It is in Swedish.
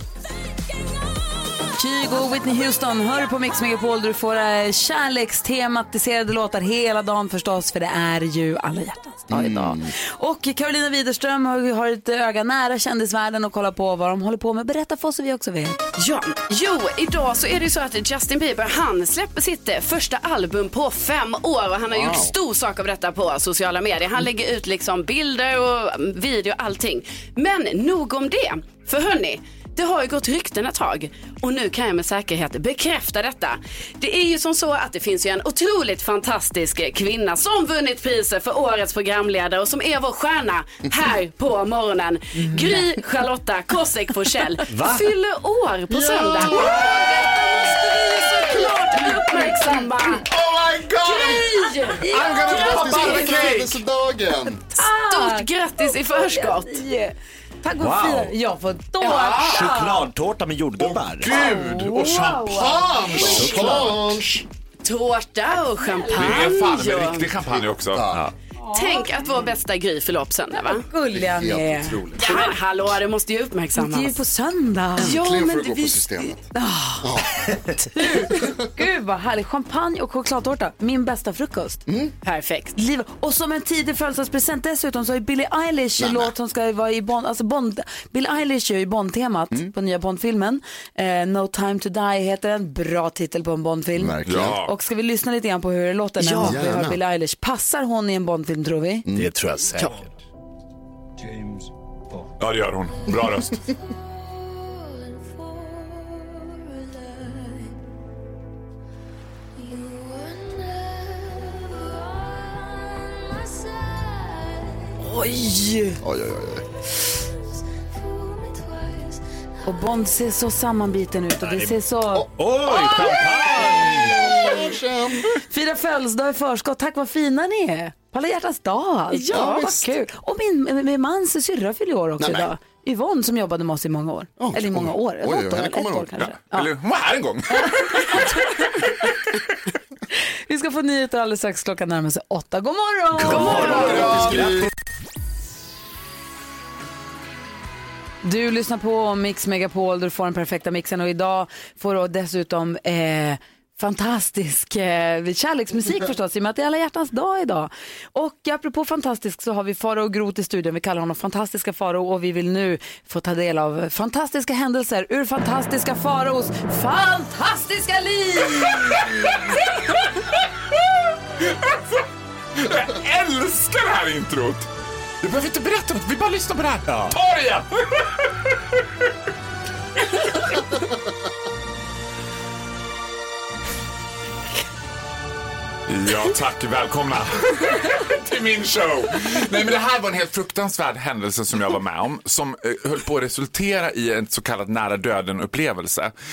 Kygo och Whitney Houston hör på Mix Megapol. Du får eh, kärlekstematiserade låtar hela dagen förstås, för det är ju alla hjärtans dag idag. Och Carolina Widerström har, har ett öga nära kändisvärlden och kollar på vad de håller på med. Berätta för oss så vi också vet. Ja, jo, idag så är det ju så att Justin Bieber han släpper sitt eh, första album på fem år och han har gjort stor sak av detta på sociala medier. Han lägger ut liksom bilder och mm, video och allting. Men nog om det, för hörni, det har ju gått rykten ett tag och nu kan jag med säkerhet bekräfta detta. Det är ju som så att det finns ju en otroligt fantastisk kvinna som vunnit priser för årets programledare och som är vår stjärna här på morgonen. Gry Charlotta Kosek Forssell fyller år på söndag. Och Detta måste vi ju såklart uppmärksamma. Oh my god! Gry! I'm gonna Grattis! pop out the födelsedagen! Stort grattis i förskott. Yeah. Tack och Wow. firar jag får tårta. Chokladtårta med jordgubbar. Gud! Och champagne! Punch! Tårta och Det är fan champagne. med riktig champagne också. Ja. Tänk att vår bästa Gry fyller upp söndag va? Gulliga ni är. Ja, men hallå, det måste ju uppmärksammas. Det är ju på söndag. Ja, men får du gå vi- på systemet. Gud vad härligt. Champagne och chokladtårta, min bästa frukost. Mm. Perfekt. Liv. Och som en tidig födelsedagspresent dessutom så har ju Billie Eilish en låt som ska vara i Bond, alltså Bond, Billie Eilish är ju Bond-temat Mm. på nya Bond-filmen. Eh, no time to die heter den, bra titel på en Bond-film. Verkligen. Ja. Och ska vi lyssna lite grann på hur det låter när Ja, vi hör gärna. Billie Eilish. Passar hon i en Bond-film tror vi? Mm. Det tror jag säkert. Ja, det gör hon. Bra röst. Oj! Oj, oj, oj. Och Bond ser så sammanbiten ut och det ser så... Oj, Fira födelsedag i förskott. Tack vad fina ni är. På alla hjärtans dag. alltså. Ja, vad visst. kul. Och min, min mans syrra fyller år också Nej, men. idag. Yvonne som jobbade med oss i många år. Eller i många år. Oj, oj, Något år, henne ett kommer man år ihåg. kanske. Ja. Eller hon var här en gång. Vi ska få nyheter alldeles strax. Klockan närmar sig åtta. God morgon! Du lyssnar på Mix Megapol, du får den perfekta mixen och idag får du dessutom eh, fantastisk eh, kärleksmusik förstås i och med att det är alla hjärtans dag idag. Och apropå fantastisk så har vi Faro och Groth i studion, vi kallar honom fantastiska Faro och vi vill nu få ta del av fantastiska händelser ur fantastiska Faros fantastiska liv! Jag älskar det här introt! Du behöver inte berätta något, vi bara lyssnar på det här. Ta det igen! Ja, tack. Välkomna till min show. Nej, men det här var en helt fruktansvärd händelse som jag var med om som eh, höll på att resultera i en så kallad nära döden-upplevelse.